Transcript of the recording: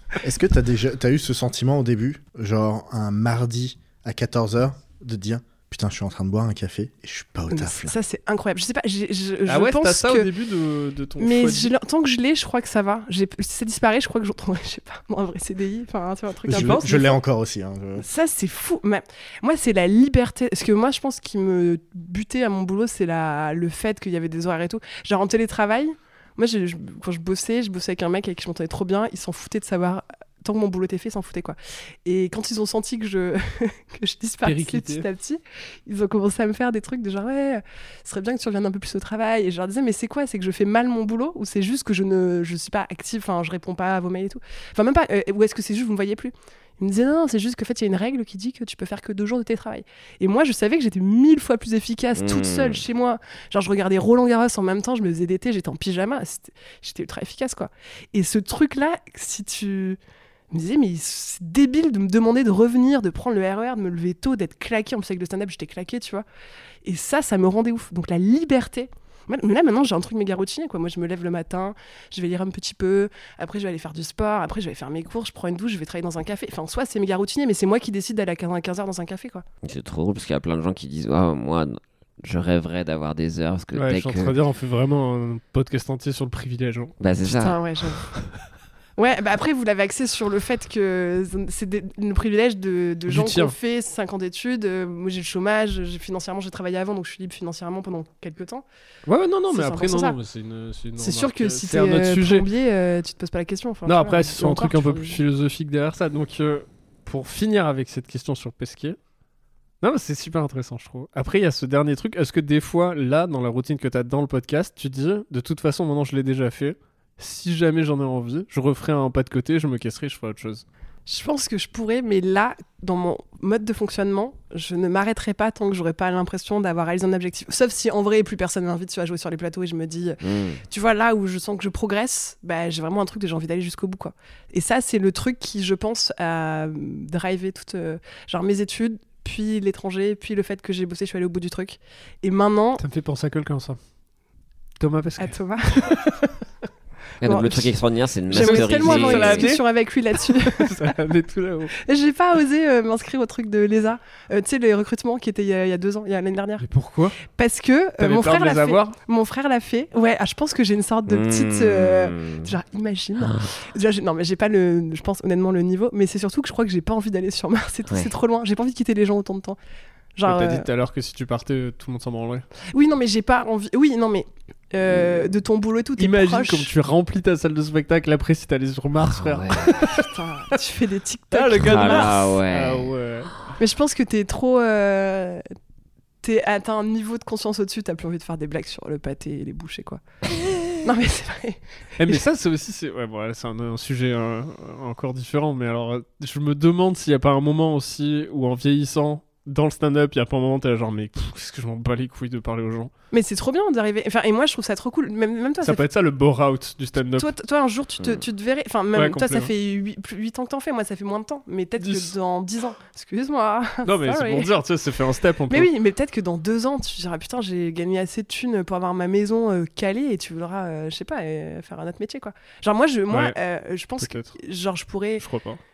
Est-ce que t'as déjà as eu ce sentiment au début, genre un mardi à 14h, de te dire putain, je suis en train de boire un café et je suis pas au taf là. ça, c'est incroyable. Je sais pas, j'ai- je, Ah je ouais, pense ça que. au début de, de ton Mais je tant que je l'ai, je crois que ça va. J'ai- Si ça disparaît, je crois que je retrouverai, je sais pas, moi, un vrai CDI, enfin, tu vois, un truc Je, peu. je l'ai encore aussi. hein, je- Ça, c'est fou. Mais moi, c'est la liberté. Parce que moi, je pense qui me butait à mon boulot, c'est la... le fait qu'il y avait des horaires et tout. Genre en télétravail, Moi, je- quand je bossais, je bossais avec un mec avec qui je m'entendais trop bien. Ils s'en foutaient de savoir. Tant que mon boulot était fait, ils s'en foutaient quoi. Et quand ils ont senti que je, que je disparaissais petit à petit, ils ont commencé à me faire des trucs de genre ouais, ce serait bien que tu reviennes un peu plus au travail. Et je leur disais mais c'est quoi? C'est que je fais mal mon boulot ou c'est juste que je ne je suis pas active, enfin je réponds pas à vos mails et tout? Enfin même pas. euh, ou est-ce que c'est juste que vous me voyez plus? Ils me disaient non, non, c'est juste qu'en fait il y a une règle qui dit que tu peux faire que deux jours de télétravail. Et moi je savais que j'étais mille fois plus efficace toute Mmh. seule chez moi. Genre je regardais Roland Garros en même temps, je me faisais d'été, j'étais en pyjama, j'étais ultra efficace quoi. Et ce truc là, si tu je me disais, mais c'est débile de me demander de revenir, de prendre le RER, de me lever tôt, d'être claqué. En plus, avec le stand-up, j'étais claqué, tu vois. Et ça, ça me rendait ouf. Donc, la liberté. Mais là, maintenant, j'ai un truc méga routinier, quoi. Moi, je me lève le matin, je vais lire un petit peu, après, je vais aller faire du sport, après, je vais faire mes cours, je prends une douche, je vais travailler dans un café. Enfin, en soi, c'est méga routinier, mais c'est moi qui décide d'aller à 15h dans un café, quoi. C'est trop drôle parce qu'il y a plein de gens qui disent Waouh, moi, je rêverais d'avoir des heures parce que Ouais, je suis en train de dire, on fait vraiment un podcast entier sur le privilège. hein. Bah, c'est ça. Putain, ouais, j'avoue. Ouais, bah après, vous l'avez axé sur le fait que c'est le privilège de, gens qui ont fait 5 ans d'études. Euh, moi, j'ai le chômage, financièrement, j'ai travaillé avant, donc je suis libre financièrement pendant quelques temps. Ouais, ouais, non, non, mais après, 100% non, non, c'est une, c'est sûr que si t'es un autre euh, sujet. plombier, euh, tu te poses pas la question. Enfin, Non, après, c'est un truc un peu plus philosophique derrière ça. Donc, euh, pour finir avec cette question sur Pesquet, non, mais c'est super intéressant, je trouve. Après, il y a ce dernier truc. Est-ce que des fois, là, dans la routine que tu as dans le podcast, tu dis, de toute façon, maintenant, je l'ai déjà fait. Si jamais j'en ai envie, je referai un pas de côté, je me casserai, je ferai autre chose. Je pense que je pourrais, mais là, dans mon mode de fonctionnement, je ne m'arrêterai pas tant que j'aurai pas l'impression d'avoir réalisé un objectif. Sauf si en vrai, plus personne m'invite à jouer sur les plateaux et je me dis, Hmm. tu vois, là où je sens que je progresse, bah, j'ai vraiment un truc de j'ai envie d'aller jusqu'au bout, quoi. Et ça, c'est le truc qui, je pense, a drivé toute, euh, genre mes études, puis l'étranger, puis le fait que j'ai bossé, je suis allée au bout du truc. Et maintenant, Ça me fait penser à quelqu'un, ça. Thomas Pesquet. à Thomas, Ah, donc Bon, le truc extraordinaire, c'est de masteriser. tellement avoir une discussion avec lui là-dessus. Et j'ai pas osé euh, m'inscrire au truc de l'ESA, Euh, tu sais, les recrutements qui étaient il y, a, il y a deux ans, il y a l'année dernière. Mais pourquoi? Parce que euh, mon frère l'a fait. Mon frère l'a fait. Ouais, ah, je pense que j'ai une sorte de petite. euh, Hmm. Genre, imagine. Déjà, j'ai- non, mais j'ai pas le. Je pense honnêtement le niveau, mais c'est surtout que je crois que j'ai pas envie d'aller sur Mars. C'est tout- Ouais. c'est trop loin. J'ai pas envie de quitter les gens autant de temps. Genre. T'as dit tout à l'heure que si tu partais, tout le monde s'en branlerait. Oui, non, mais j'ai pas envie. Oui, non, mais. Euh, de ton boulot et tout, t'es Imagine proche. comme tu remplis ta salle de spectacle après si t'allais sur Mars, Ah, frère. ouais. Putain, tu fais des TikTok. Ah, le gars de Ah Mars là, ouais. Ah ouais. Mais je pense que t'es trop. euh, T'es atteint un niveau de conscience au-dessus, t'as plus envie de faire des blagues sur le pâté et les bouchées, quoi. non, mais c'est vrai. Eh, mais ça, c'est aussi. C'est ouais, bon, là, c'est un, un sujet euh, encore différent. Mais alors, je me demande s'il n'y a pas un moment aussi où, en vieillissant, dans le stand-up, il y a pas un moment, t'es genre, mais qu'est-ce que je m'en bats les couilles de parler aux gens. Mais c'est trop bien d'arriver. Enfin, et moi, je trouve ça trop cool. Même, même toi, Ça ça peut être ça le bore-out du stand-up. toi, toi, un jour, tu te, tu te verrais. Enfin, même Ouais, toi, ça fait 8, ans que t'en fais. Moi, ça fait moins de temps. Mais peut-être que dans 10 ans. Excuse-moi. non, mais c'est pour dire, tu sais, c'est fait un step un peu. Mais oui, mais peut-être que dans deux ans, tu diras putain, j'ai gagné assez de thunes pour avoir ma maison euh, calée et tu voudras, euh, je sais pas, euh, faire un autre métier quoi. Genre moi, je, moi, Ouais. euh, je pense que genre je pourrais, Je crois pas.